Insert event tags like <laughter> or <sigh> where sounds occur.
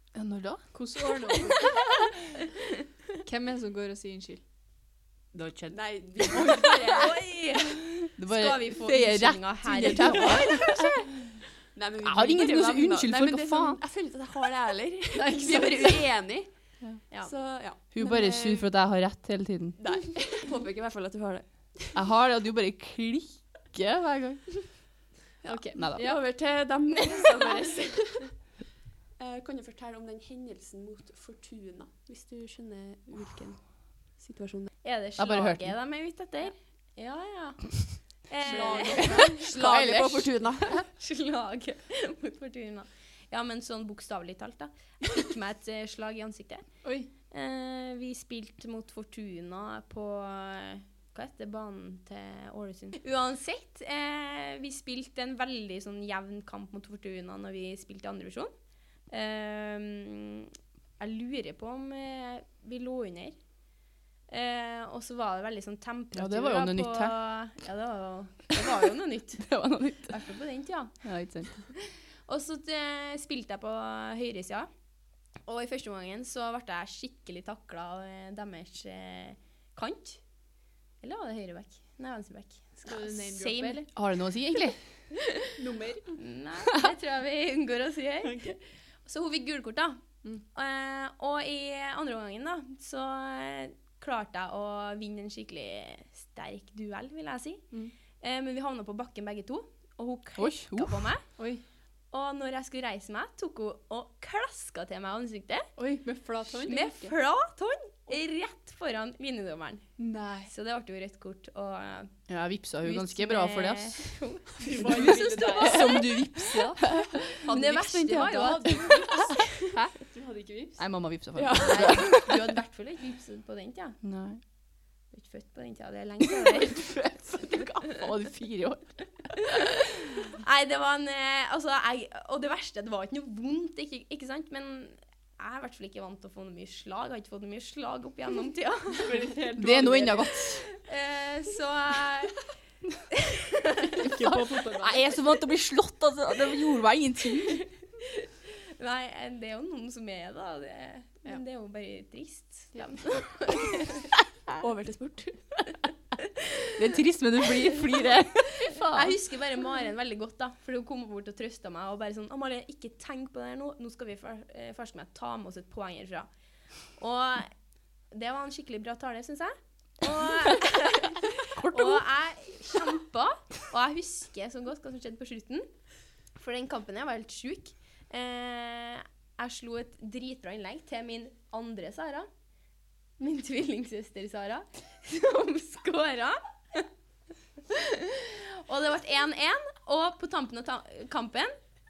Ja, når da? Hvordan ordner man det? Hvem er det som går og sier unnskyld? Det har ikke skjedd. Nei, <laughs> vi må jo bare Det bare- Skal vi få det er rett unnskyldninger her? <laughs> under teppet. Nei, men vi Jeg har ingenting å si prøver, da. unnskyld Nei, for, men det hva er sånn- faen? Jeg føler ikke at jeg har det heller. Nei, ikke Vi er bare sant? uenige. Ja. Så ja. Hun Men, eh, bare er sur for at jeg har rett hele tiden. <laughs> Nei. Jeg Påpeker i hvert fall at du har det. Jeg har det, og du bare klikker hver gang. Ok. Nei da. Ja, over til <laughs> dem. som våre. Eh, Kan du fortelle om den hendelsen mot Fortuna, hvis du skjønner hvilken situasjon det er? Er det har bare hørt slaget de er ute etter? Ja, ja. Eh, Slaget på Eh, ellers? Fortuna. <laughs> Slaget mot Fortuna. Ja, men sånn bokstavelig talt, da. Jeg fikk meg et eh, slag i ansiktet. <laughs> Oi. Eh, vi spilte mot Fortuna på eh, hva heter banen til Ålesund? Uansett, eh, vi spilte en veldig sånn jevn kamp mot Fortuna når vi spilte i andre divisjon. Eh, jeg lurer på om eh, vi lå under. Eh, og så var det veldig sånn temperatur Ja, det var jo da, noe på, nytt Ja, det var, jo- det var jo noe nytt. <laughs> Det var noe nytt. I hvert fall på den tida. Ja, ikke sant. Og så eh, spilte jeg på høyresida. Og i første omgangen så ble jeg skikkelig takla av eh, deres eh, kant. Eller var det høyreback? Nei, venstreback. Skal du Ja, name-droppe, same. eller? Har det noe å si, egentlig? Nummer. Nei, <laughs> det tror jeg vi unngår å si her. Så hun fikk gult kort, da. Mm. Eh, og i andre omgangen da, så eh, klarte jeg å vinne en skikkelig sterk duell, vil jeg si. Mm. Eh, men vi havna på bakken begge to, og hun Oi, klikka på meg. Oi. Og når jeg skulle reise meg, tok hun og klaska til meg i ansiktet. Oi, med flat hånd? Med flat hånd rett foran linjedommeren. Nei. Så det ble jo rødt kort. Og Ja, jeg vipsa hun ut ganske bra for det, med- ass. <laughs> Du var jo ville der. <laughs> Som du vipsa. <laughs> Men det verste var jo Du at hadde ikke vips. Hæ? Du hadde ikke vips? Nei, mamma vipsa for Ja. meg. <laughs> Nei, Du hadde i hvert fall ikke vipset på den tida. Nei. <laughs> Du er ikke født på den tida, det er lenge siden. <laughs> Å, var du fire år? Nei, det var en eh, Altså, jeg Og det verste, det var ikke noe vondt, ikke, ikke sant? Men jeg er i hvert fall ikke vant til å få noe mye slag. Jeg har ikke fått noe mye slag opp gjennom tida. <laughs> Det er noe ennå godt. Eh, så Ikke på fotballbanen. Jeg er så vant til å bli slått, altså. Det gjorde meg ingenting. Nei, eh, det er jo noen som er da. Det, Ja. men det er jo bare trist. <laughs> Ja. Over til sport. Det er trist, men du blir flirer. Jeg husker bare Maren veldig godt, da. For hun kom bort og trøsta meg. Og bare sånn 'Amalie, ikke tenk på det her nå. Nå skal vi fer- eh, ferske meg ta med oss et poeng herfra'. Og det var en skikkelig bra tale, syns jeg. Og, Kort og og godt. jeg kjempa, og jeg husker så godt hva som skjedde på slutten. For den kampen jeg var helt sjuk. Eh, jeg slo et dritbra innlegg til min andre Sara. Min tvillingsøster Sara, som skåra. Og det ble 1-1. Og på tampen av ta kampen